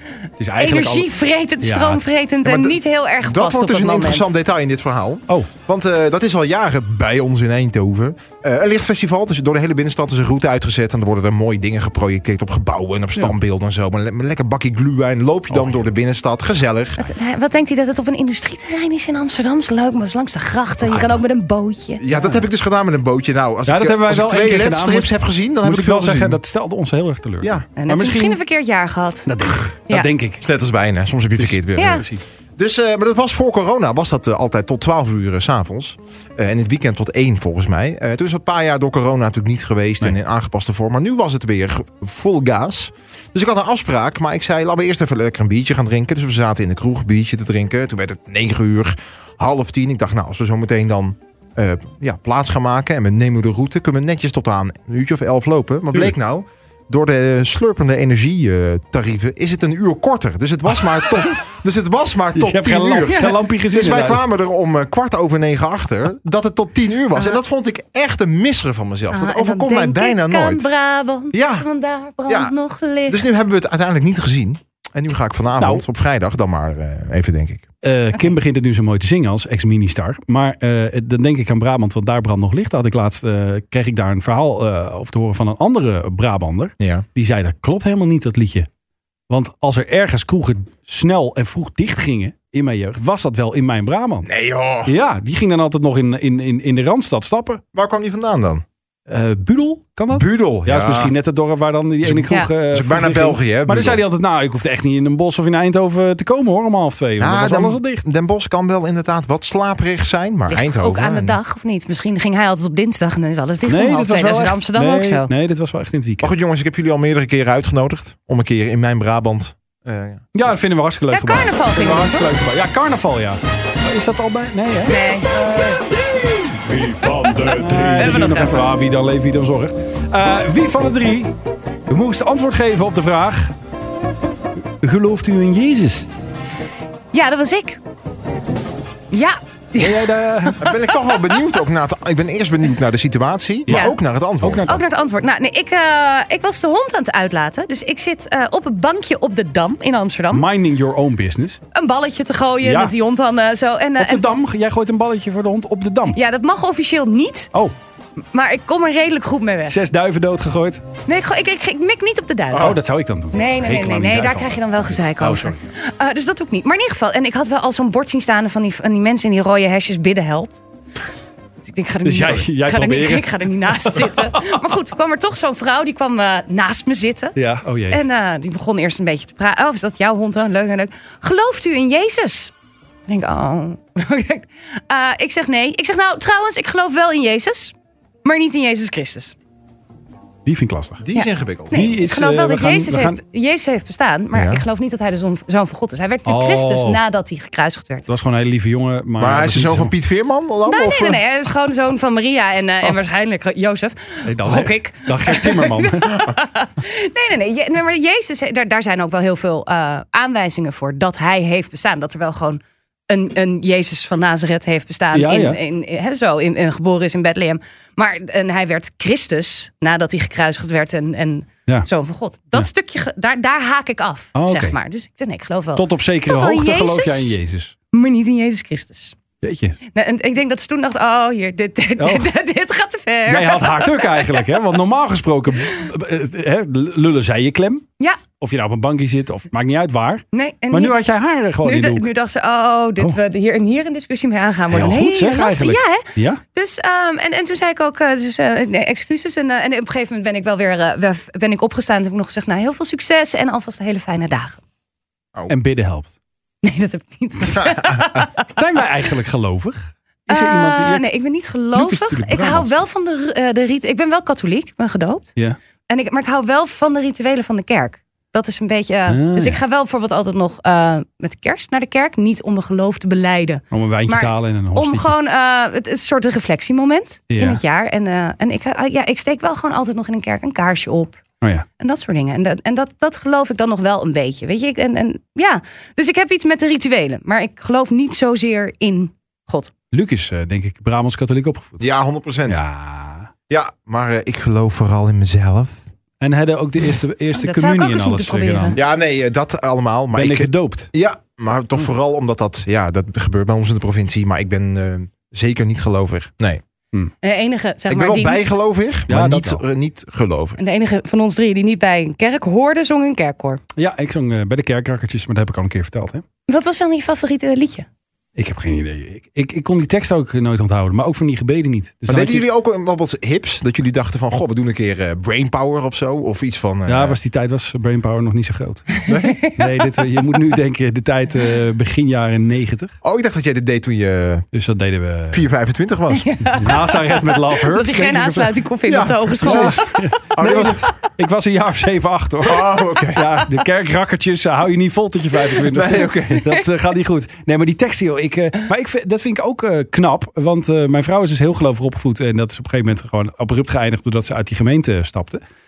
Het is eigenlijk al- energievretend, Ja. stroomvretend Ja, en maar d- niet heel erg gepast dat wordt dus op een het moment. interessant detail in dit verhaal. Oh, Want eh, dat is al jaren bij ons in Eindhoven. Eh, een lichtfestival, dus door de hele binnenstad is een route uitgezet. En dan worden er mooie dingen geprojecteerd op gebouwen en op standbeelden en zo. Maar le- met een lekker bakje gluwijn loop je dan Oh, door de binnenstad. Gezellig. Eh, Wat denkt hij dat het op een industrieterrein is in Amsterdam? Is leuk, maar is langs de grachten. Je kan ook met een bootje. Ah, Ja, dat heb ik dus gedaan met een bootje. Nou, als Ja, dat ik, eh, hebben wij als ik wel één twee keer gedaan. ledstrips Moet- heb gezien, dan heb moet ik ik veel wel zeggen, gezien. dat stelde ons heel erg teleur. Ja, En Maar maar misschien... misschien- een verkeerd jaar gehad. Nou, Dat, denk, Ja. dat denk ik. is net als bijna. Soms heb je het verkeerd weer. Ja. Dus, eh, maar dat was voor corona, was dat eh, altijd tot 12 uur eh, s s'avonds. Eh, en in het weekend tot 1 volgens mij. Eh toen is een paar jaar door corona natuurlijk niet geweest en in aangepaste vorm. Maar nu was het weer ge- vol gas. Dus ik had een afspraak, maar ik zei, laten we eerst even lekker een biertje gaan drinken. Dus we zaten in de kroeg biertje te drinken. Toen werd het 9 uur, half 10. Ik dacht, nou, als we zo meteen dan eh, ja, plaats gaan maken en we nemen de route, kunnen we netjes tot aan een uurtje of 11 lopen. Maar bleek nou, door de slurpende energietarieven eh, is het een uur korter. Dus het was maar tot, dus het was maar Dus tot je hebt 10 geen, uur. lamp, geen lampje gezien. Dus wij inderdaad. kwamen er om eh, kwart over negen achter dat het tot tien uur was. En dat vond ik echt een misser van mezelf. Ah, en Dat dan overkomt mij denk bijna ik aan nooit. Brabant, Ja. want daar brandt Ja. nog licht. Dus nu hebben we het uiteindelijk niet gezien. En nu ga ik vanavond Nou. op vrijdag dan maar eh, even, denk ik. Eh, Kim begint het nu zo mooi te zingen als ex-ministar. Maar eh, dan denk ik aan Brabant, want daar brandt nog licht. Had ik laatst, eh, kreeg ik daar een verhaal eh over te horen van een andere Brabander. Ja. Die zei, dat klopt helemaal niet, dat liedje. Want als er ergens kroegen snel en vroeg dicht gingen in mijn jeugd, was dat wel in mijn Brabant. Nee joh. Ja, die ging dan altijd nog in, in, in, in de Randstad stappen. Waar kwam die vandaan dan? Eh Budel, kan dat? Budel. Ja, is misschien net het dorp waar dan die ene Is- kroeg... Ja. eh, is ook vroeg bijna dicht ging. België, hè, Maar dan Budel. zei hij altijd, nou, ik hoefde echt niet in Den Bosch of in Eindhoven te komen hoor, om half twee. Want dan Ah, was Den, alles al dicht. Den Bosch kan wel inderdaad wat slaperig zijn, maar Ligt toch Eindhoven... ook aan de en- dag, of niet? Misschien ging hij altijd op dinsdag en dan is alles dicht om half twee. Dat is in echt- Amsterdam nee, ook zo. Nee, dit was wel echt in het Maar weekend. goed jongens, ik heb jullie al meerdere keren uitgenodigd om een keer in mijn Brabant... eh, Ja, dat vinden we hartstikke Ja, leuk. gebaar. carnaval Vinden ging we het, hartstikke leuk. gebaar. Ja, carnaval, ja. Oh, Is dat al bij? Nee, hè? Nee. Hebben we nog even aan wie dan leeft, wie dan zorgt. Eh, wie van de drie moest antwoord geven op de vraag... Gelooft u in Jezus? Ja, dat was ik. Ja, Ben jij daar... Dan ben ik toch wel benieuwd ook naar het, Ik ben eerst benieuwd naar de situatie, maar Ja. ook naar het antwoord. Ook naar- ook naar het antwoord. Nou, nee, ik, eh, ik was de hond aan het uitlaten. Dus ik zit eh, op een bankje op de Dam in Amsterdam. Minding your own business. een balletje te gooien Ja. met die hond dan eh, zo. En, eh, Op de en- dam. Jij gooit een balletje voor de hond op de dam. ja, dat mag officieel niet, Oh, maar ik kom er redelijk goed mee weg. zes duiven doodgegooid. Nee, ik, go- ik, ik, ik mik niet op de duif. Oh, dat zou ik dan doen. Nee, nee, nee, Hekel aan nee, die nee, daar duiven. krijg je dan wel gezeik Oh, over. sorry. Eh, dus dat doe ik niet. Maar in ieder geval, en ik had wel al zo'n bord zien staan van die, van die mensen in die rode hesjes bidden helpt. Dus ik denk, ik ga er Dus niet, jij- jij ik ga er niet, proberen. ik ga er niet naast zitten. Maar goed, kwam er toch zo'n vrouw, die kwam eh, naast me zitten. Ja, oh jee. En eh, die begon eerst een beetje te praten. Oh, is dat jouw hond? Oh, leuk en leuk. Gelooft u in Jezus? Ik denk, oh. Eh, ik zeg nee. Ik zeg nou, trouwens, ik geloof wel in Jezus, maar niet in Jezus Christus. Die vind ik lastig. Die Ja. is ingewikkeld. Nee, Die ik is, geloof eh, wel we dat gaan- Jezus, we heeft, Jezus heeft bestaan, maar Ja. ik geloof niet dat hij de zoon, zoon van God is. Hij werd natuurlijk Oh. Christus nadat hij gekruisigd werd. Het was gewoon een hele lieve jongen. Maar, Maar hij is was de niet zoon zo- van Piet Veerman dan? Oh, Nee, of, eh? nee, nee, eh. nee, hij is gewoon de zoon van Maria en, eh, en waarschijnlijk Jozef. Nee, dan, Gok ik. Dan Gert Timmerman. Nee, nee, nee. Je- nee, maar Jezus, daar, daar zijn ook wel heel veel eh, aanwijzingen voor dat hij heeft bestaan. Dat er wel gewoon een, een Jezus van Nazareth heeft bestaan. Ja, in, ja. In, in- hè, zo, in, in- geboren is in Bethlehem. Maar en hij werd Christus nadat hij gekruisigd werd en, en Ja. zoon van God. Dat Ja. stukje, ge- daar, daar haak ik af, Oh, oké. zeg maar. Dus ik, nee, ik geloof wel. Tot op zekere Toch wel hoogte geloof Jezus? jij in Jezus. Maar niet in Jezus Christus. Weet je. Nou, en ik denk dat ze toen dacht, oh hier, dit, dit, Oh. dit, dit gaat te ver. Jij had haar tuk eigenlijk. Hè? Want normaal gesproken eh, hè, lullen zij je klem. Ja, Of je nou op een bankje zit. Of maakt niet uit waar. nee. En Maar nu hier- had jij haar er gewoon nu, in de da- hoek. nu dacht ze, oh, dit Oh. we hier en hier een discussie mee aangaan. Wordt Heel een goed hele zeg lastige- eigenlijk. Ja, hè? Ja? Dus, ehm, en, en toen zei ik ook eh, dus, eh, nee, excuses. En, eh, en op een gegeven moment ben ik wel weer eh, weer- ben ik opgestaan. En heb ik nog gezegd, nou, heel veel succes en alvast hele fijne dagen. En bidden helpt. Nee, dat heb ik niet. Zijn wij eigenlijk gelovig? Is er Eh, iemand die... hier- nee, ik ben niet Luc is gelovig. natuurlijk Ik hou Brabants. wel van de, ru- eh, de riet. Ik ben wel katholiek, ik ben gedoopt. Ja. En ik, maar ik hou wel van de rituelen van de kerk. Dat is een beetje. eh, Ah, dus ja. ik ga wel bijvoorbeeld altijd nog eh, met kerst naar de kerk. Niet om mijn geloof te beleiden. Om een wijntje Maar te halen en een Om hostietje. gewoon eh, het is een soort reflectiemoment Ja. in het jaar. En, eh, en ik, eh, ja, ik steek wel gewoon altijd nog in een kerk een kaarsje op. Oh ja. En dat soort dingen. En, dat, en dat, dat geloof ik dan nog wel een beetje. Weet je, Ik- en, en ja. Dus ik heb iets met de rituelen. Maar ik geloof niet zozeer in God. Luc is eh, denk ik Brabants katholiek opgevoed. Ja, 100%. Ja, Ja. maar eh, ik geloof vooral in mezelf. En hadden ook de eerste, eerste dat zou ik communie ook en eens alles moeten proberen. gedaan. Ja, nee, eh, dat allemaal. Maar Ben ik ik, gedoopt? ja, maar toch vooral omdat dat, ja, dat gebeurt bij ons in de provincie. Maar ik ben eh, zeker niet gelovig. Nee, De enige, zeg ik ben maar, wel die, bijgelovig, Ja, maar dat niet, wel. eh, niet gelovig. En de enige van ons drie die niet bij een kerk hoorde, zong een kerkkoor. Ja, ik zong eh, bij de kerkkakkertjes, maar dat heb ik al een keer verteld. Hè? Wat was dan je favoriete liedje? Ik heb geen idee. Ik, ik, ik kon die tekst ook nooit onthouden, maar ook van die gebeden niet. Dus Maar dan had deden je- jullie ook eh, wat hips? Dat jullie dachten van, goh, we doen een keer eh, brainpower of zo? Of iets van... eh, Ja, was die tijd was Brainpower nog niet zo groot. Nee, dit, eh, je moet nu denken, de tijd eh, begin jaren 90. Oh, ik dacht dat jij dit deed toen je Dus dat deden we. 4,25 was. Ja, Nazareth met Love Hurts. Dat ik geen denk ik. aansluiting kon vinden Ja, op de hogeschool. Oh, dat was het. Ik was een jaar of 7, 8 hoor. Oh, oké. Ja, de kerkrakkertjes eh, hou je niet vol tot je 25 Nee, oké. Dat eh, gaat niet goed. Nee, maar die tekst, joh. Ik, eh, maar ik, vind- dat vind ik ook eh, knap. Want eh, mijn vrouw is dus heel gelovig opgevoed. En dat is op een gegeven moment gewoon abrupt geëindigd. doordat ze uit die gemeente stapte.